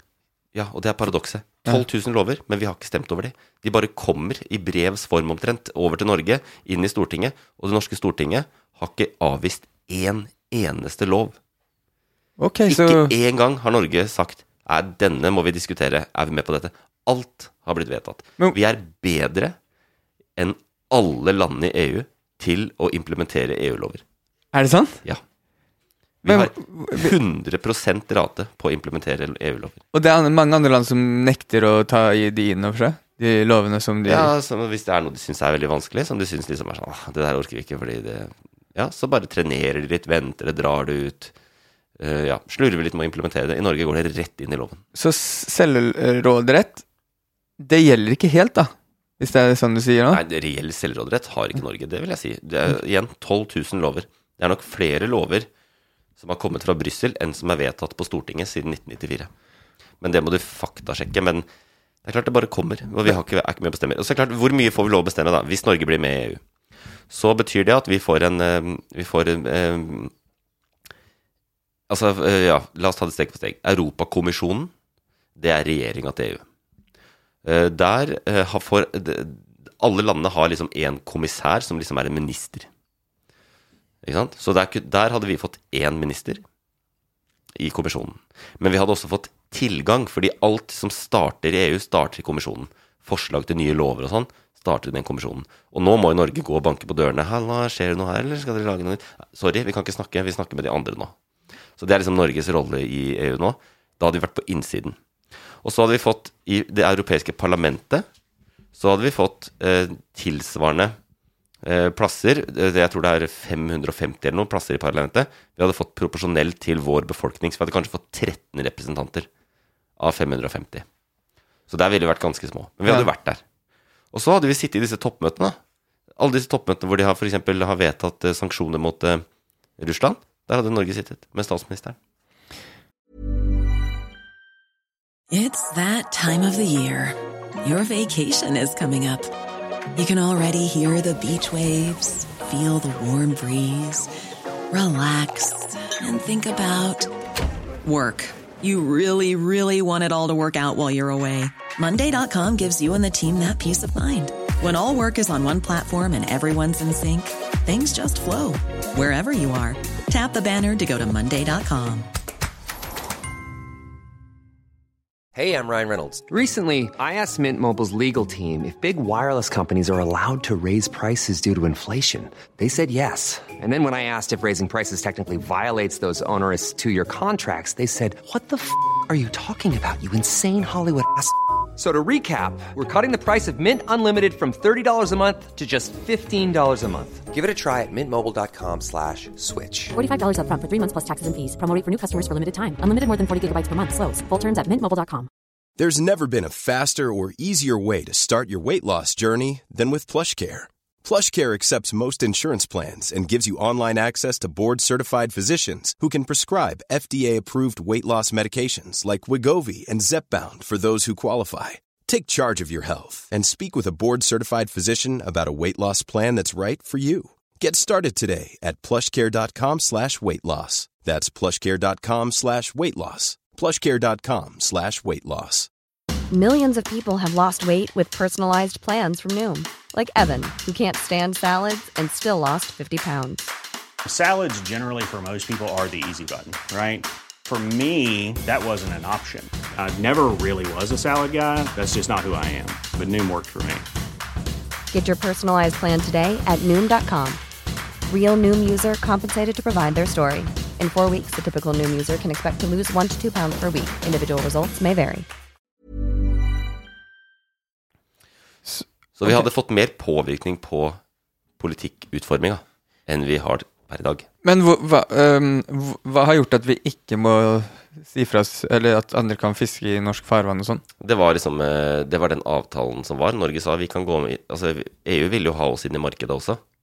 Ja, og det er paradokset. 12 000 lover, men vi har ikke stemt over de. De bare kommer i brevs form omtrent over til Norge, inn i Stortinget, og det norske Stortinget har ikke avvist én eneste lov. Ok, så Ikke én gang har Norge sagt er denne må vi diskutere, er vi med på dette? Alt har blitt vedtatt. Men- Vi er bedre enn alle landene i EU til å implementere EU-lover. Er det sant? Ja. Vi har 100% rate på å implementere EU-lover. Og det er mange andre land som nekter å ta de inn over seg? De lovene som de Ja, hvis det er noe de syns er veldig vanskelig, som de syns liksom er sånn «Åh, Det der orker vi ikke, fordi det Ja, så bare trenerer de litt, venter eller drar det ut. Uh, ja, slurver litt med å implementere det. I Norge går det rett inn i loven. Så selvråderett, det gjelder ikke helt, da? Hvis det er sånn du sier nå? Nei, det reell selvråderett har ikke Norge, det vil jeg si. Det er igjen 12 000 lover. Det er nok flere lover som har kommet fra Brussel, enn som er vedtatt på Stortinget siden 1994. Men det må du faktasjekke. Men det er klart det bare kommer, og vi ikke, er ikke med å bestemme. Og så er det klart, Hvor mye får vi lov å bestemme da, hvis Norge blir med i EU? Så betyr det at vi får en eh, Vi får en eh, Altså, eh, ja, la oss ta det steg for steg. Europakommisjonen, det er regjeringa til EU. Der for, Alle landene har liksom én kommissær som liksom er en minister. Så der, der hadde vi fått én minister i kommisjonen. Men vi hadde også fått tilgang, fordi alt som starter i EU, starter i kommisjonen. Forslag til nye lover og sånn starter i den kommisjonen. Og nå må jo Norge gå og banke på dørene. 'Halla, skjer det noe her, eller skal dere lage noe nytt?' Sorry, vi kan ikke snakke, vi snakker med de andre nå. Så det er liksom Norges rolle i EU nå. Da hadde vi vært på innsiden. Og så hadde vi fått i det europeiske parlamentet, så hadde vi fått eh, tilsvarende plasser. Eh, Jeg tror det er 550 eller noen plasser i parlamentet. Vi hadde fått proporsjonelt til vår befolkning, så vi hadde kanskje fått 13 representanter av 550. Så der ville vi vært ganske små. Men vi hadde Ja. vært der. Og så hadde vi sittet i disse toppmøtene. Alle disse toppmøtene hvor de har, for eksempel, har vedtatt eh, sanksjoner mot eh, Russland. Der hadde Norge sittet med statsministeren. It's that time of the year. Your vacation is coming up. You can already hear the beach waves, feel the warm breeze, relax, and think about work. You really, really want it all to work out while you're away. Monday.com gives you and the team that peace of mind. When all work is on one platform and everyone's in sync, things just flow wherever you are. Tap the banner to go to Monday.com. Hey, I'm Ryan Reynolds. Recently, I asked Mint Mobile's legal team if big wireless companies are allowed to raise prices due to inflation. They said yes. And then when I asked if raising prices technically violates those onerous two year contracts, they said, What the f are you talking about, you insane Hollywood ass? F- So to recap, we're cutting the price of Mint Unlimited from $30 a month to just $15 a month. Give it a try at mintmobile.com slash switch. $45 upfront for three months plus taxes and fees. Promo rate for new customers for limited time. Unlimited more than 40 gigabytes per month. Slows. Full terms at mintmobile.com. There's never been a faster or easier way to start your weight loss journey than with PlushCare. PlushCare accepts most insurance plans and gives you online access to board-certified physicians who can prescribe FDA-approved weight loss medications like Wigovi and Zepbound for those who qualify. Take charge of your health and speak with a board-certified physician about a weight loss plan that's right for you. Get started today at plushcare.com slash weight loss. That's plushcare.com slash weight loss. plushcare.com slash weight loss. Millions of people have lost weight with personalized plans from Noom, like Evan, who can't stand salads and still lost 50 pounds. Salads, generally, for most people, are the easy button, right? For me, that wasn't an option. I never really was a salad guy. That's just not who I am. But Noom worked for me. Get your personalized plan today at Noom.com. Real Noom user compensated to provide their story. In four weeks, the typical Noom user can expect to lose one to two pounds per week. Individual results may vary. Så vi hadde fått mer påvirkning på politikkutforminga enn vi har per i dag. Men hva, hva, hva- har gjort at vi ikke må si fra oss Eller at andre kan fiske i norsk farvann og sånn? Det var liksom eh, Det var den avtalen som var. Norge sa vi kan gå med Altså, EU ville jo ha oss inn i markedet også,